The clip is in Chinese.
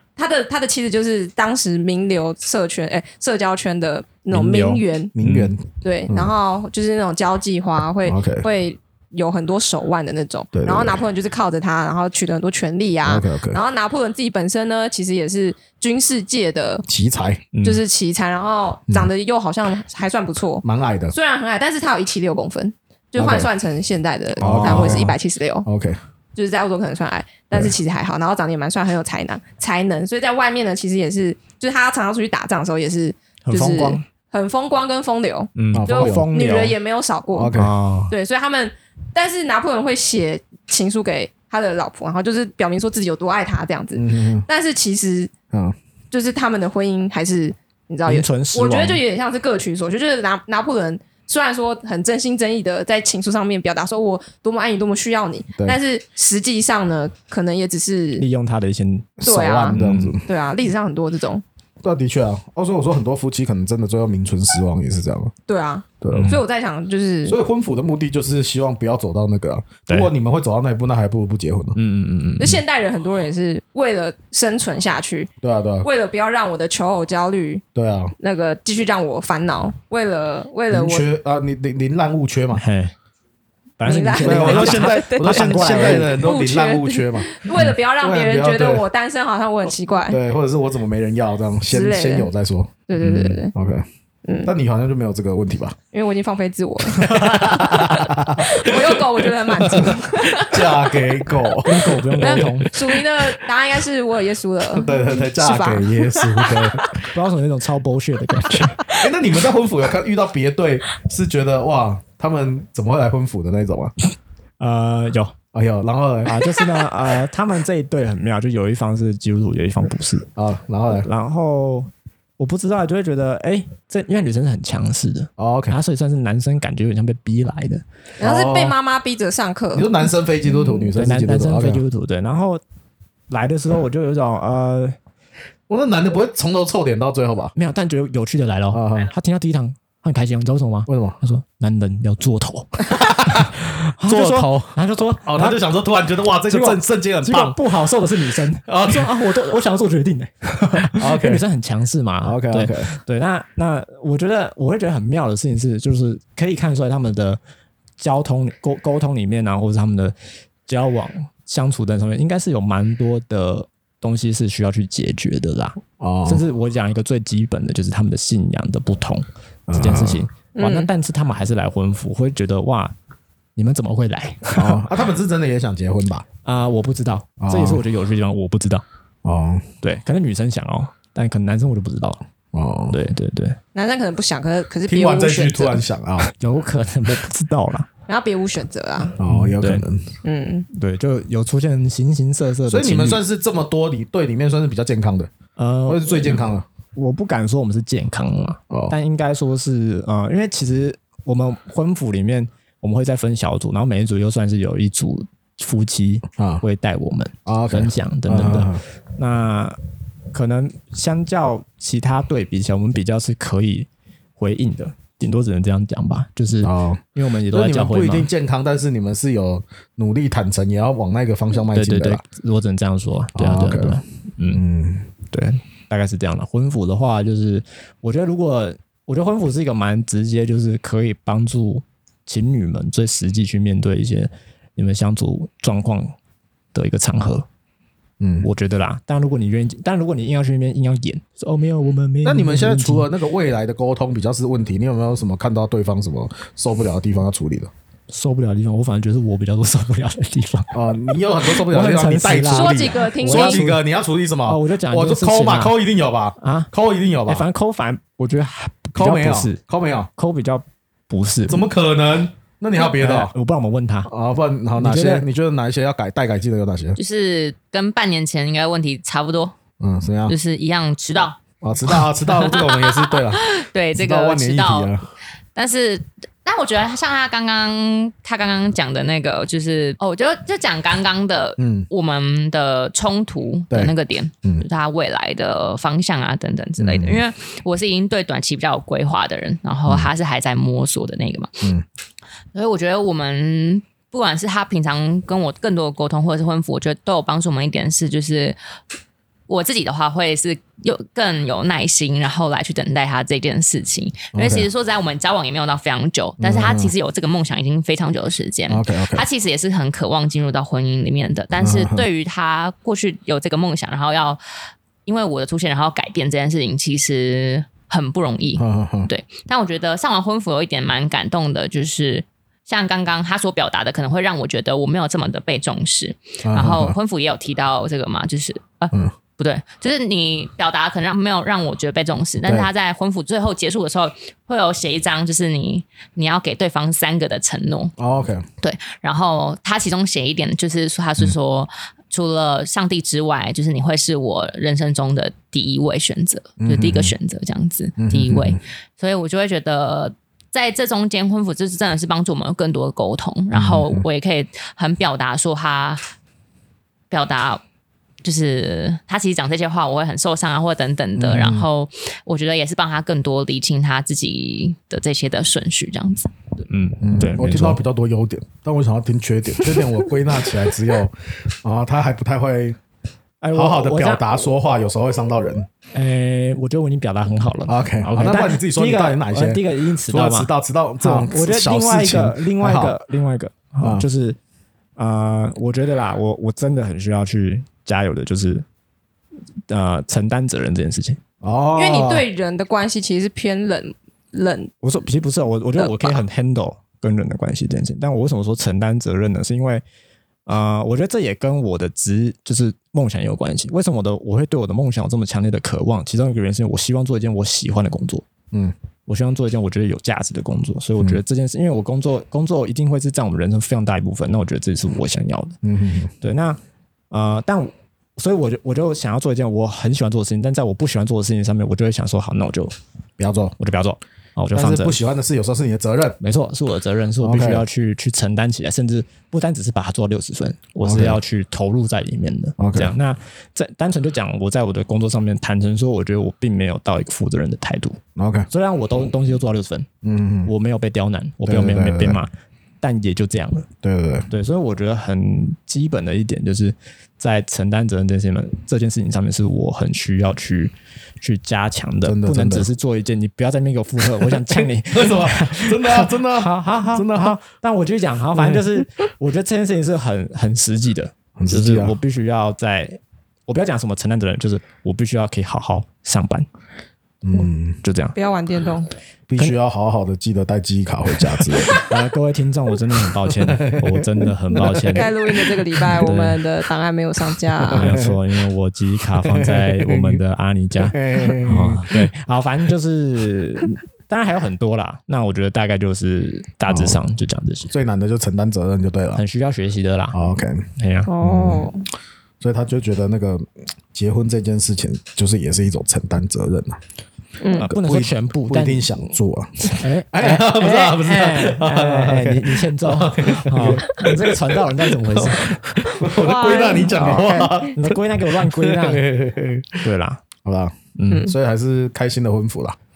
他的他的妻子就是当时名流社圈，哎、社交圈的那种名流名媛，名媛嗯对，然后就是那种交际花会哦 OK 会有很多手腕的那种。对对对然后拿破仑就是靠着他，然后取得很多权利啊。 OK，OK 然后拿破仑自己本身呢，其实也是军事界的奇才，就是奇才，然后长得又好像还算不错，蛮矮的。虽然很矮，但是他有一七六公分。就 OK 哦换算成现代的单位是一百七十六， OK，就是在欧洲可能算矮，但是其实还好。然后长得也蛮帅，很有才能，才能。所以在外面呢，其实也是，就是他常常出去打仗的时候，也是很风光，很风光跟风流，嗯好就风女流人也没有少过。 OK，啊，对，所以他们，但是拿破仑会写情书给他的老婆，然后就是表明说自己有多爱她这样子。嗯但是其实嗯就是他们的婚姻还是你知道有名存实我亡觉得就有点像是各取所需，就是拿拿破仑虽然说很真心真意的在情书上面表达说我多么爱你，多么需要你，对但是实际上呢，可能也只是利用他的一些手对啊腕这样子。对啊，历史上很多这种，对啊，的确啊。哦，所以我说很多夫妻可能真的最后名存实亡也是这样啊。对啊，对啊，所以我在想，就是所以婚服的目的就是希望不要走到那个、啊。对如果你们会走到那一步，那还不如不结婚呢、嗯嗯嗯就现代人很多人也是为了生存下去，对啊，对啊，为了不要让我的求偶焦虑对啊。那个继续让我烦恼，为了为了零我缺啊，你零零滥物缺嘛嗯，。嘿，本来是你先明白对，我说现在，我 对说现反过来现在的人都零滥物缺嘛，为了不要让别人为了不觉要得对我单身好像我很奇哎怪，对，或者是我怎么没人要这样，之先类的先有再说。对对对对对， OK，嗯但你好像就没有这个问 题吧？因为我已经放飞自我了， 我有狗，我觉得很满足。嫁给狗，狗不用沟通，不属于的答案应该是我也输了， 对对对，是吧嫁给耶稣。对， 知道为什么有一种超 bullshit 的感觉。 哎，那你们在婚服有看遇到别对是觉得哇，他们怎么会来婚服的那种啊？呃，有哎呦，然后嘞啊，就是呢，呃，他们这一对很妙，就有一方是基督徒，有一方不是。啊，然后嘞然后我不知道，就会觉得，哎，这因为女生是很强势的，哦，OK，她所以算是男生感觉有点像被逼来的。然后是被妈妈逼着上课哦你，说男生非基督徒，女嗯对生是基男督男徒生非基，OK。督徒对，然后来的时候我就有一种啊呃我说男的不会从头臭脸到最后吧？没有，但觉得有趣的来了哦。啊啊他听到第一堂，他很开心，你知道为什么吗？为什么？他说：“男人要做 头，做做头，然啊后就说，哦，他就想说，突然觉得哇，这结个果瞬瞬间很结果棒。不好受的是女 生， OK 我说啊，我都我想要做决定的，因为啊 OK 啊女生很强势嘛。 OK 对 OK，对，那那我觉得我会觉得很妙的事情是，就是可以看出来他们的交通沟沟通里面啊，或者他们的交往相处等上面，应该是有蛮多的东西是需要去解决的啦。哦甚至我讲一个最基本的，就是他们的信仰的不同这件事情。哇，那但是他们还是来婚服，会觉得哇，你们怎么会来哦， 啊，他们是真的也想结婚吧？啊、我不知道哦，这也是我觉得有趣的地方，我不知道。哦对，可能女生想哦，但可能男生我就不知道了。哦，对对对，男生可能不想，可是可是听别完无这选句突择然，想啊，有可能我不知道啦。然后别无选择啊，哦，有可能。嗯，对，就有出现形形色色的情所侣。以你们算是这么多里队里面算是比较健康的，或呃者，是最健康的我不敢说我们是健康嘛，哦但应该说是呃，因为其实我们婚服里面我们会再分小组，然后每一组又算是有一组夫妻啊会带我们啊，OK 分享等等啊的。那可能相较其他对比起来，我们比较是可以回应的，顶多只能这样讲吧。就是哦，因为我们也都所在以你教们不会一嘛，定健康，但是你们是有努力坦诚，也要往那个方向迈对进对的对啦。，我只能这样说。对啊，哦对啊， ，OK 对啊，嗯，对，大概是这样的。婚服的话，就是我觉得如果我觉得婚服是一个蛮直接，就是可以帮助情侣们最实际去面对一些你们相处状况的一个场合。嗯我觉得啦，但如果你愿意，但如果你硬要去那边硬要演，说哦没有，我们没有。那你们现在没有除了那个未来的沟通比较是问题，你有没有什么看到对方什么受不了的地方要处理的？受不了的地方，我反而觉得是我比较多受不了的地方。啊，你有很多受不了的地我方，很你诚实代啦处说理。几个听说几听，个，你要处理什么？哦我就讲我一就件事情啊抠嘛，抠一定有吧？啊，抠一定有吧哎，？反正抠反，我觉得还比抠较没有不是，，抠没有，抠比较不是。怎么可能？那你还有别的哎哦我不知道我们问他。啊？不然好，哪你觉些得？你觉得哪一些要改待改进的有哪些？就是跟半年前应该问题差不多，嗯，怎么样就？是一样迟到。啊，迟到啊，迟到，这个我们也是对了，对，这迟到个万年迟一体到，啊。但是，但我觉得像他刚刚他刚刚讲的那个，就是哦，我就就讲刚刚的，嗯我们的冲突的对那个点，嗯就是他未来的方向啊等等之类的。因为我是已经对短期比较有规划的人，然后他是还在摸索的那个嘛，嗯所以我觉得我们。不管是他平常跟我更多的沟通，或者是婚服，我觉得都有帮助我们一点是，就是我自己的话会是有更有耐心，然后来去等待他这件事情。因为 OK 其实说实在，我们交往也没有到非常久，但是他嗯其实有这个梦想已经非常久的时哎间。 OK OK，啊他其实也是很渴望进入到婚姻里面的，但是嗯哼对于他过去有这个梦想，然后要因为我的出现，然后改变这件事情，其实很不容易。嗯嗯对，但我觉得上完婚服有一点蛮感动的，就是像刚刚他所表达的，可能会让我觉得我没有这么的被重视。嗯，然后嗯婚服也有提到这个嘛，就是啊。嗯不对，就是你表达可能让没有让我觉得被重视，但是对他在婚服最后结束的时候会有写一张，就是你你要给对方三个的承诺，嗯 OK，然后他其中写一点就是说，他是说、嗯除了上帝之外，就是你会是我人生中的第一位选择，嗯就第一个选择这样子，第一位。嗯所以我就会觉得。在这中间，婚服就是真的是帮助我们有更多的沟通，然后我也可以很表达说他表达就是他其实讲这些话，我会很受伤啊，或等等的。嗯然后我觉得也是帮他更多理清他自己的这些的顺序，这样子。嗯，对，我没听到错比，较多优点，但我想要听缺点。 缺点我归纳起来只有啊，他还不太会哎好好的我表达说话，有时候会伤到人。诶，我觉得我已经表达很好了。 OK，好哎 OK，那不然但你自己说第一你个到底哪一些呃第一个一定迟除到了嘛迟，到，迟到这种好我觉得小另外事一情个，，另外一还好个，另外一个，啊嗯就是啊、呃我觉得啦，我我真的很需要去加油的，就是呃，承担责任这件事情。哦，因为你对人的关系其实是偏冷冷，我嗯说其实不是，啊我我觉得我可以很啊 handle 跟人的关系这件事情，但我为什么说承担责任呢？是因为呃，我觉得这也跟我的职就是梦想也有关系。为什么我的我会对我的梦想有这么强烈的渴望？其中一个原因是我希望做一件我喜欢的工作。嗯我希望做一件我觉得有价值的工作，所以我觉得这件事，因为我工作工作一定会是占我们人生非常大一部分，那我觉得这是我想要的。嗯嗯对，那呃，但我所以我就我就想要做一件我很喜欢做的事情，但在我不喜欢做的事情上面，我就会想说，好，那我就不要做。我就不要做，啊，我就放但是着不。喜欢的事，有时候是你的责任。没错，是我的责任，是我必须 OK 要去去承担起来，甚至不单只是把它做到六十分，我 OK 是要去投入在里面的。 OK 这样，那在单纯就讲我在我的工作上面，坦诚说，我觉得我并没有到一个负责任的态度。 OK，虽然我都东西都做到六十分，嗯，嗯我没有被刁难，我没有没有对对没对有被骂，但也就这样了。对对对，对，所以我觉得很基本的一点就是在承担责任这些嘛这件事情上面，是我很需要去去加强的，真的不能真的只是做一件，你不要在那边给我附和，我想呛 你。 为什么？真的啊，真的啊，好好好，真的好。但我继续讲，好，反正就是，我觉得这件事情是很嗯很实际的，很就实是际啊我。必须要在，我不要讲什么承担责任，就是我必须要可以好好上班，嗯，就这样。不要玩电动。必须要好好的记得带记忆卡回家之类的。呃，各位听众，我真的很抱 歉，我真的很抱哎歉，该录音的这个礼拜，对我们的档案没有上架、嗯没有错，因为我记忆卡放在我们的阿尼家。嘿哦，对，好，反正就是，当然还有很多啦。那我觉得大概就是大致上就讲这些，最难的就承担责任就对了。很需要学习的啦。好 OK，哎呀，哦，所以他就觉得那个嗯结婚这件事情，就是也是一种承担责任啊，呃不能说全部，不一但定想做啊。哎哎， 不是啊，不是，哎，你你 欠揍。好，你这个传道人到底怎么回事？哦我的归纳你讲的话，你的归纳给我乱归纳。 对啦，好吧，嗯，所以还是开心的婚服啦，